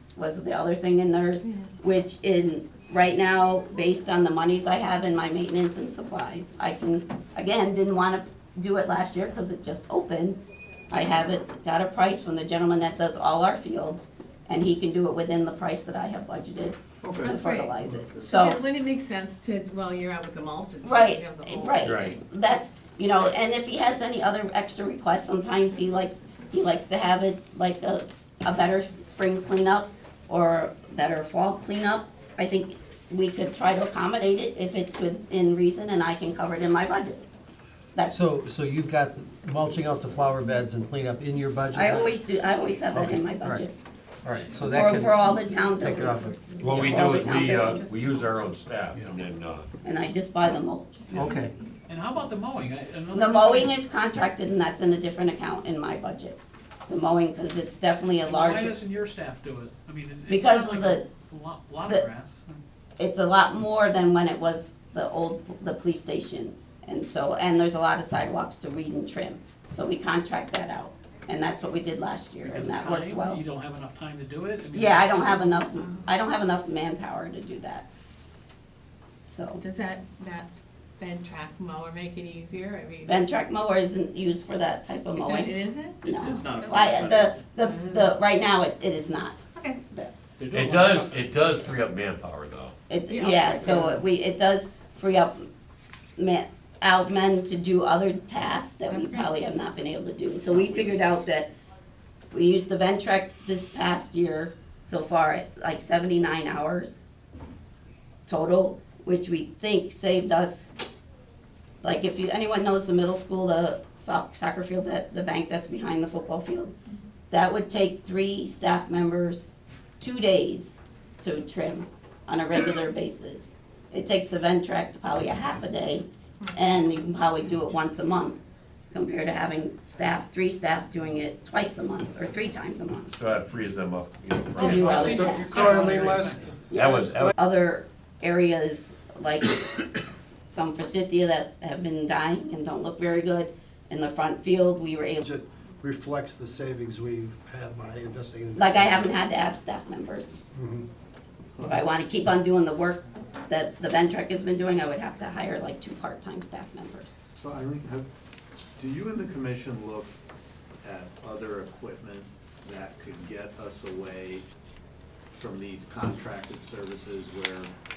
was the other thing in theirs, which in, right now, based on the monies I have in my maintenance and supplies, I can, again, didn't wanna do it last year because it just opened. I have it, got a price from the gentleman that does all our fields and he can do it within the price that I have budgeted Okay. to That's great. fertilize it, so. So wouldn't it make sense to, while you're out with the mulch, it's like Right, you have the whole. right. Right. That's, you know, and if he has any other extra requests, sometimes he likes, he likes to have it like a, a better spring cleanup or better fall cleanup. I think we could try to accommodate it if it's within reason and I can cover it in my budget. That's, So, so you've got mulching out the flower beds and cleanup in your budget? I always do, I always have that in my Okay, all right. budget. All right, so that For, for all can, the town take it off buildings. What we Yeah, all do the is town we, uh, buildings. we use our own staff and then, uh, And I just buy the mulch. okay, And how about the mowing? I- another The mowing company- is contracted and that's in a different account in my budget. The mowing, cause it's definitely a Why larger, doesn't your staff do it? I mean, it- it's Because not of like a Lot, lot the- of grass. it's a lot more than when it was the old, the police station. And so, and there's a lot of sidewalks to weed and trim, so we contract that out. And that's what we did last year Because and of that worked time, well. You don't have enough time to do it? mean- Yeah, I don't have enough, I don't have enough manpower to do that. So, Does that, that bend track mower make it easier? I mean. Ventrac mower isn't used for that type of it don't- It mowing. isn't? It- No. It's not a. I, fun- the, the, the, right now, it, it is not. Okay. The- They do a it lot of does, stuff. it does free up manpower though. It, Yeah. yeah, so it- we, it does free up men, out men to do other tasks that we That's great. probably have not been able to do. So we figured out that we used the Ventrac this past year so far at like seventy-nine hours total, which we think saved us, like if you, anyone knows the middle school, the soc- soccer field, that, the bank that's behind the football field, that would take three staff members two days to trim on a regular basis. It takes the Ventrac probably a half a day, and you can probably do it once a month, compared to having staff, three staff doing it twice a month, or three times a month. So that frees them up, you know, To from do Well, other see, So- you're tasks. so Arlene, covering last- everything. That was, that was, Other areas, like some forsythia that have been dying and don't look very good, in the front field, we were able, budget reflects the savings we have by investing in. like I haven't had to have staff members. If I wanna keep on doing the work that the Ventrac has been doing, I would have to hire like two part-time staff members. So Irene, have, do you and the commission look at other equipment that could get us away from these contracted services where